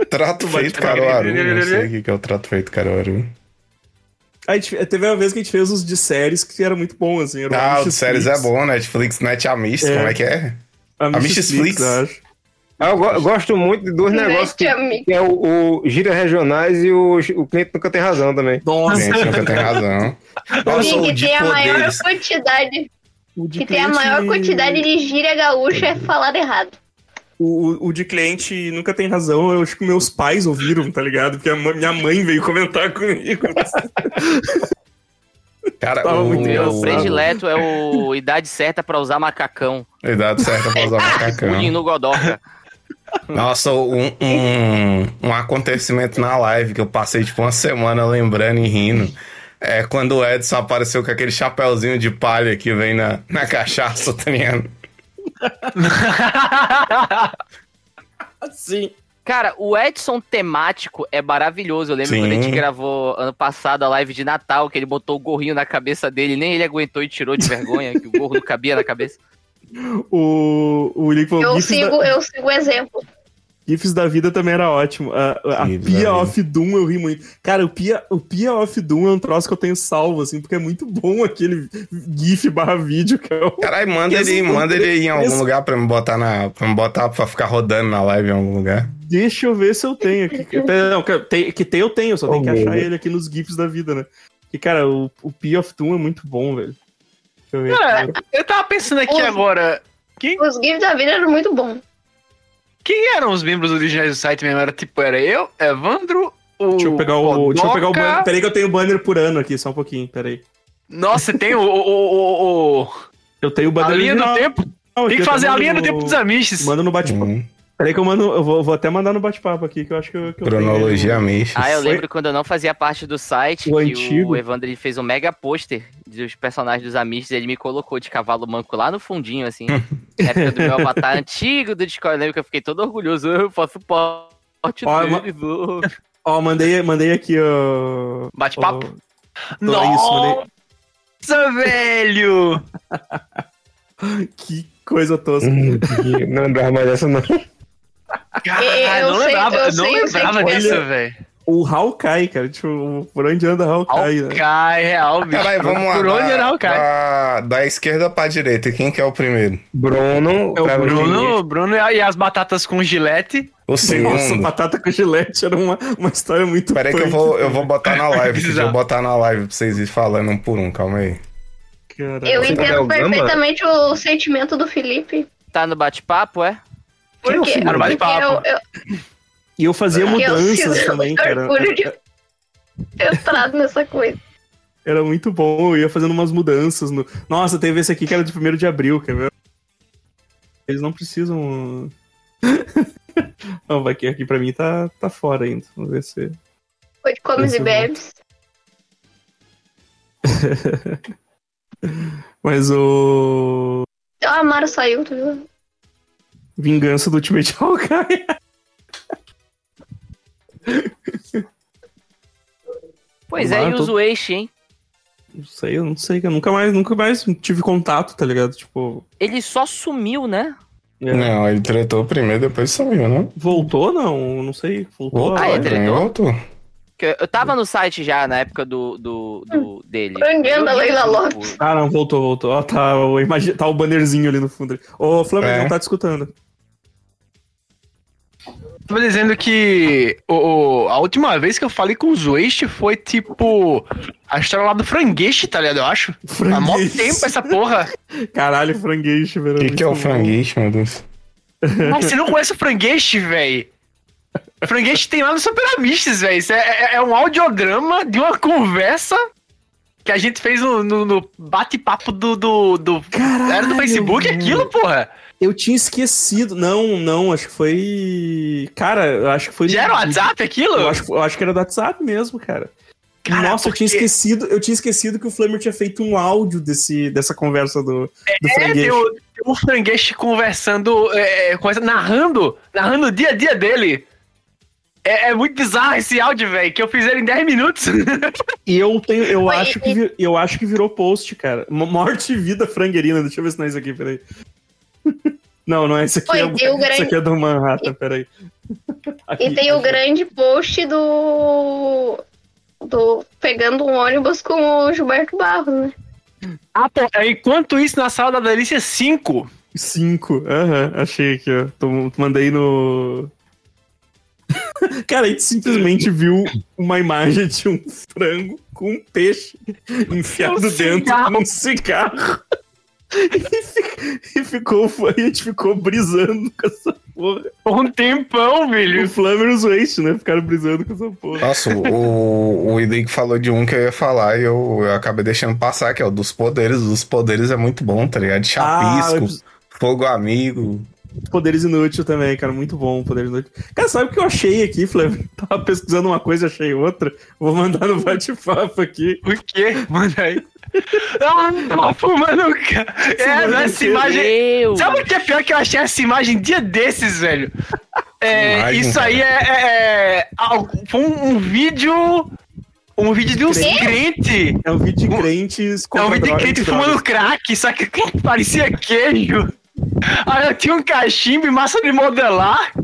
Trato feito Caruaru. né? Não sei o que que é o trato feito Caruaru. A gente, teve uma vez que a gente fez os de séries que era muito bom, assim. Era Ah, o de Netflix. séries é bom, Netflix, Net Amis, É. como é que é? A Mrs. Flix. eu acho. Ah, Eu, go- eu gosto muito de dois Net negócios Um que, Amigo. que é o, o Gira Regionais e o, o Cliente Nunca Tem Razão também. Nossa, Gente, nunca tem razão. Nossa, o que de tem a maior poderes. quantidade. o de Que tem a cliente- maior quantidade de gíria gaúcha é falada errado. O, o- o de cliente nunca tem razão. Eu acho que meus pais ouviram, tá ligado? Porque a ma- minha mãe veio comentar comigo. Cara, Tava muito Meu o... predileto é o idade certa pra usar macacão. Idade certa pra usar macacão. Pudim no Godoca. Nossa, um, um, um acontecimento na live que eu passei tipo uma semana lembrando e rindo. É quando o Edson apareceu com aquele chapéuzinho de palha que vem na, na cachaça, tá ligado? Assim. Cara, o Edson temático é maravilhoso. Eu lembro Sim. quando a gente gravou ano passado a live de Natal, que ele botou o gorrinho na cabeça dele, nem ele aguentou e tirou de vergonha, que o gorro não cabia na cabeça. O, o Link falou, Eu GIFs, sigo, da, eu sigo o exemplo. GIFs da vida também era ótimo. A, a- a Gifs da Pia vida. Off Doom eu ri muito. Cara, o Pia, o Pia Off Doom é um troço que eu tenho salvo, assim, porque é muito bom aquele GIF barra vídeo que é o- Caralho, manda Esse ele, foi manda ele ir em algum esse- lugar pra me botar na. pra me botar pra ficar rodando na live em algum lugar. Deixa eu ver se eu tenho aqui. Que- Não, que tem, que tem eu tenho, só tem Oh, que meu achar Deus. ele aqui nos GIFs da vida, né? E, cara, o, o P of Doom é muito bom, velho. Deixa eu ver. Cara, aqui. eu tava pensando aqui Usa. agora. Os GIFs da vida eram muito bons. Quem eram os membros originais do site mesmo? Era tipo, era eu, Evandro, o. Deixa eu pegar o. Deixa eu pegar o Godoca. banner. Peraí que eu tenho o banner por ano aqui, só um pouquinho, peraí. Nossa, tem o. o, o, o, o- Eu tenho o banner a linha do original tempo. aqui, Tem que eu fazer a mando linha do no- tempo dos amiches. Manda no bate-papo. Hum, Peraí que eu mando. Eu vou, vou até mandar no bate-papo aqui, que eu acho que eu. Que eu tenho um- cronologia ele. mexe. Ah, eu Foi- lembro quando eu não fazia parte do site, O que antigo. o Evandro ele fez um mega pôster dos personagens dos Amistes, ele me colocou de cavalo manco lá no fundinho, assim. na época do meu avatar antigo do Discord, eu lembro que eu fiquei todo orgulhoso. Eu faço parte Ó, deles. oh. Ó, mandei, mandei aqui, ó. ó Bate-papo. então é isso, mandei- Nossa, velho! Que coisa tosca. Hum, que- não lembrava mais dessa, não. Cara, eu Ah, não sei- lembrava, eu não sei- eu sei lembrava que é. disso, velho. O Hawkeye, cara. Tipo, por onde anda Hawkeye, né? Hawkeye, real, bicho. Caralho, vamos lá. Por onde da- era Hawkeye? Da, da esquerda pra direita. Quem que é o primeiro? Bruno, É o pra você- Bruno, Bruno e as batatas com gilete. O Nossa, tá segundo. batata com gilete era uma, uma história muito Peraí que eu punk, vou, eu vou botar na live. que Precisava. eu vou botar na live pra vocês irem falando um por um, calma aí. cara. Eu Você tá entendo jogando, mano? perfeitamente o sentimento do Felipe. Tá no bate-papo, é? Por quê? Era o Porque eu, bate-papo. eu, E eu fazia porque eu mudanças sinto também, muito cara. orgulho de ter entrado nessa coisa. Era muito bom, eu ia fazendo umas mudanças. No... Nossa, teve esse aqui que era de 1 de abril, quer ver? Eles não precisam. não, vai que aqui pra mim tá, tá fora ainda. Vamos ver se. Foi de comes Esse e eu bebes. Mas o. Então, a Mara saiu, tu viu? Vingança do Ultimate Hawkeye. Pois é, e Claro, o tô- Zueishi, hein? Não sei, eu não sei, eu nunca mais, nunca mais tive contato, tá ligado? Tipo. Ele só sumiu, né? é. Não, ele tretou primeiro, depois sumiu, né? Voltou, não? Não sei. Voltou. Voltou, Ah, é, ele tretou? voltou. Que eu- Eu tava no site já na época do, do, do- dele. Por onde anda Eu vi Leila o grupo. Lopes? Ah, não, voltou, voltou. Ó, tá, o, imagi- tá o bannerzinho ali no fundo. Ô, Flamengo, É. não tá te escutando. Tava dizendo que o, o- a última vez que eu falei com o Zueste foi tipo a história lá do frangueixe, tá ligado? Eu acho. Há mó tempo essa porra. Caralho, frangueixe, velho. O que, que é o Muito bom. franguiche, meu Deus? Nossa, você não conhece o frangueixe, velho? Frangueixe tem lá no Super Amistes, velho. Isso é, é- é um audiograma de uma conversa que a gente fez no, no- no bate-papo do, do, do- Caralho, Era do Facebook velho. aquilo, porra? Eu tinha esquecido. Não, não, acho que foi. Cara, eu acho que foi. Já era o WhatsApp aquilo? Eu acho, eu acho que era do WhatsApp mesmo, cara. Cara, Nossa, eu tinha porque- esquecido, eu tinha esquecido que o Flamer tinha feito um áudio desse, dessa conversa do, do É, franguês. tem o, tem o Frangueste conversando, é, conversa- narrando, narrando o dia a dia dele. É, é muito bizarro esse áudio, velho, que eu fiz ele em 10 minutos. E eu tenho, eu Foi- acho que vi- eu acho que virou post, cara. Mo- Morte e vida franguerina. Deixa eu ver se não é isso aqui, peraí. Não, não é isso aqui. Foi, é, tem o grande- Isso aqui é do Manhattan, peraí. Aqui, E tem o aqui. grande post do. do pegando um ônibus com o Gilberto Barros, né? Ah, pô, enquanto isso, na sala da Delícia 5. Cinco. Aham, achei aqui, ó. Tô- mandei no. Cara, a gente simplesmente viu uma imagem de um frango com um peixe enfiado Um dentro cigarro. de um cigarro. E, fi- e ficou, a gente ficou brisando com essa porra. Por um tempão, E o velho. Flammer e os Waste, né? Ficaram brisando com essa porra. Nossa, o, o Idei que falou de um que eu ia falar e eu, eu acabei deixando passar, que é o dos poderes. Dos poderes é muito bom, tá ligado? De chapisco, fogo amigo. Poderes Inútil também, cara. Muito bom, Poderes Inútil. Cara, sabe o que eu achei aqui, Flamer? Tava pesquisando uma coisa, achei outra. Vou mandar no bate-papo aqui. O quê? Manda aí. Ah, tô fumando. ca- É, Fumando essa o quê? imagem. Meu! Sabe o que é pior que eu achei essa imagem dia desses, velho? É, Imagem, isso aí é, é- é al- foi um, um vídeo. Um vídeo de um Crente? crente. É um vídeo de Um- crentes É um contra vídeo de drogas, crente drogas. fumando crack, só que parecia queijo. Aí eu tinha um cachimbo e massa de modelar.